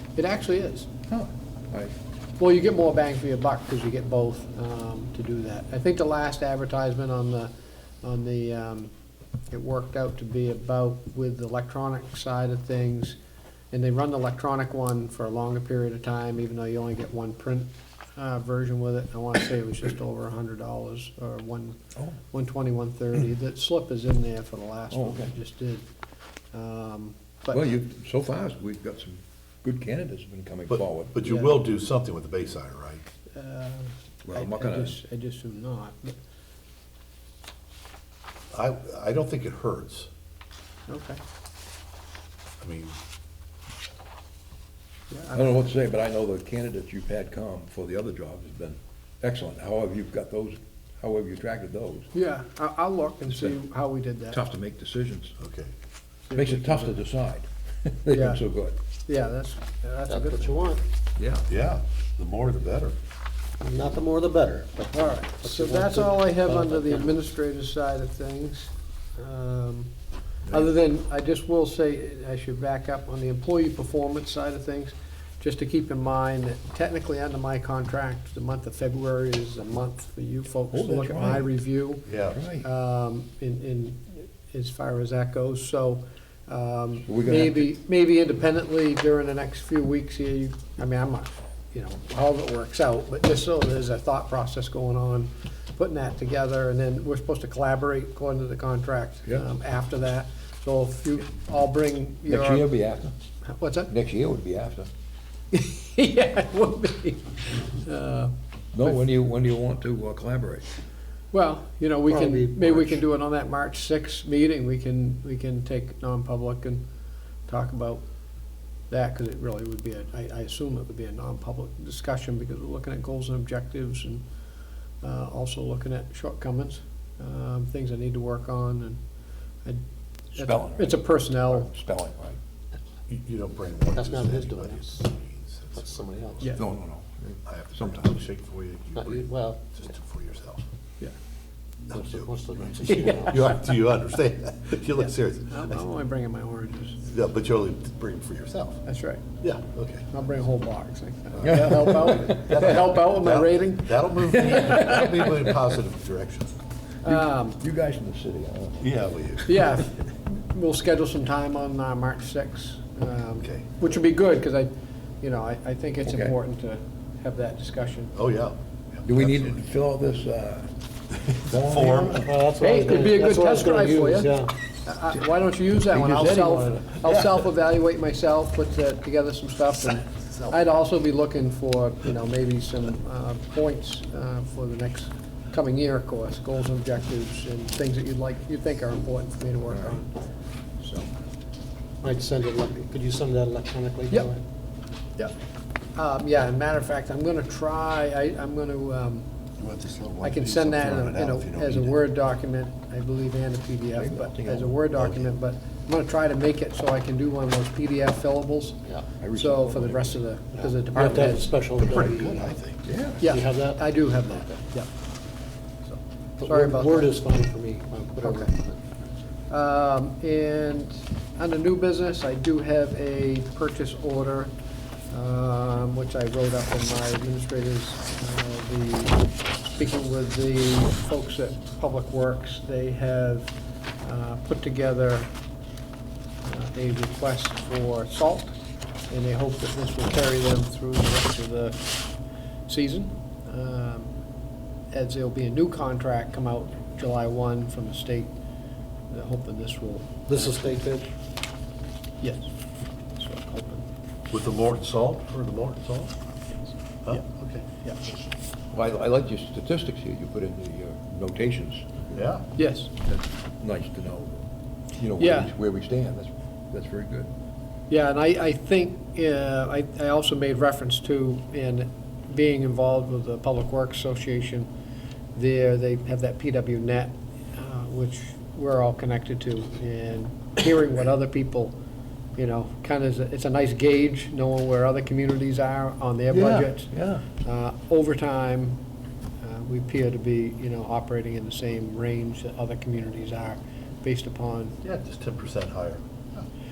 It actually is. Oh, I, Well, you get more bang for your buck because you get both um, to do that. I think the last advertisement on the, on the, um, it worked out to be about with the electronic side of things. And they run the electronic one for a longer period of time, even though you only get one print uh, version with it. I want to say it was just over a hundred dollars or one, oh, one twenty, one thirty. The slip is in there for the last Oh, one okay. we just did. Um, but- well, you, so far, we've got some good candidates have been coming forward. But, but you Yeah. will do something with the Bayside, right? Uh, Well, I I'm not I gonna- just, I just do not. but- I, I don't think it hurts. Okay. I mean, I Yeah, don't know what to say, but I know the candidates you've had come for the other jobs have been excellent. However, you've got those, however you attracted those. Yeah, I- I'll look and see how we did that. Tough to make decisions. okay. Makes it tough to decide. They've Yeah. been so good. Yeah, that's, that's a That's good what you thing. want. Yeah. Yeah, the more the better. Not the more the better. but- All right, so you want that's to- all I have under the Yeah. administrative side of things. Um, Other than, I just will say, I should back up on the employee performance side of things, just to keep in mind that technically under my contract, the month of February is a month for you folks to Oh, that's look at my right. review. Yeah. Right. um, in, in, as far as that goes, so, um, We're gonna have to- maybe, maybe independently during the next few weeks here, you, I mean, I'm not, you know, all of it works out, but just so there's a thought process going on, putting that together, and then we're supposed to collaborate according to the contract, Yeah. um, after that. So if you all bring your. Next year would be after. What's that? Next year would be after. Yeah, it will be. Uh, No, when do you, when do you want to uh, collaborate? Well, you know, we Probably can, maybe we March. can do it on that March sixth meeting, we can, we can take non-public and talk about that, because it really would be, a I I assume it would be a non-public discussion, because we're looking at goals and objectives and uh, also looking at shortcomings, um, things I need to work on, and. I- it's- Spelling, right? It's a personnel, Spelling, right? You, you don't bring one. That's to not his doing, anybody's meetings. That's That's- somebody else. yeah, No, no, no. I have to Sometimes. bring a shake for you. You Not you, bring well. Just for yourself. yeah. Not Most of- you. most of it's you now. You, are- do you understand that? You look serious. Oh, I'm I'm only bringing my oranges, Yeah, but you only bring for yourself. that's right, Yeah, okay. I'll bring a whole box, like, that'll help out, that'll help out with my That'll- rating. That'll move, me- that'll move me in a positive direction. You guys from the city, I don't know. Yeah, will you? Yeah, we'll schedule some time on uh, March 6th. um, Okay. Which would be good, because I, you know, I I think it's Okay. important to have that discussion. Oh, yeah. Yeah, Do we need to absolutely. fill out this, uh, Form. Well, that's what I Hey, was it'd be gonna- a good that's what I was test gonna drive for use, you. yeah. I- I- Uh, Why don't you use that You one? just I'll said you self, wanted it. I'll self-evaluate myself, put uh, together some stuff. and I'd also be looking for, you know, maybe some uh, points uh, for the next coming year, of course, goals and objectives, and things that you'd like, you think are important for me to work on. So, Might send it, elec- could you send that electronically? Yep. Howard? yeah. Um, Yeah, and matter of fact, I'm going to try, I- I'm um, going to You want this little I can one piece, send I'll that in throw a- it out in if you a, don't as a need it. Word document, I believe, and a PDF, but as a Word document, but I'm gonna try to make it so I can do one of those PDF fillables. Yeah. So for the rest of the, because the You have department to have a heads. special. Pretty good, I think. yeah. Yeah, you have that? I do have that, yeah. So, But Sorry Word- about Word that. is fine for me, whatever. Okay. Um, And under new business, I do have a purchase order, um, which I wrote up in my administrators, uh, the, speaking with the folks at Public Works, they have uh, put together uh, a request for salt, and they hope that this will carry them through the rest of the season. Um, As there'll be a new contract come out July 1 from the state, I hope that this will, This is state bid? yes. So I'm hoping, With the Morton salt, or the Morton salt? Huh? Okay. yeah. Well, I I like your statistics here, you put in the uh, notations. Yeah. Yes, That's nice to know, you know, where Yeah. we- where we stand. That's, that's very good. yeah, and I, I think, uh, I, I also made reference to, in being involved with the Public Works Association, there, they have that PW net, uh, which we're all connected to, and hearing what other people, you know, kind of, it's a nice gauge, knowing where other communities are on their budgets. Yeah. Uh, Over time, uh, we appear to be, you know, operating in the same range that other communities are, based upon, Yeah, just ten percent higher.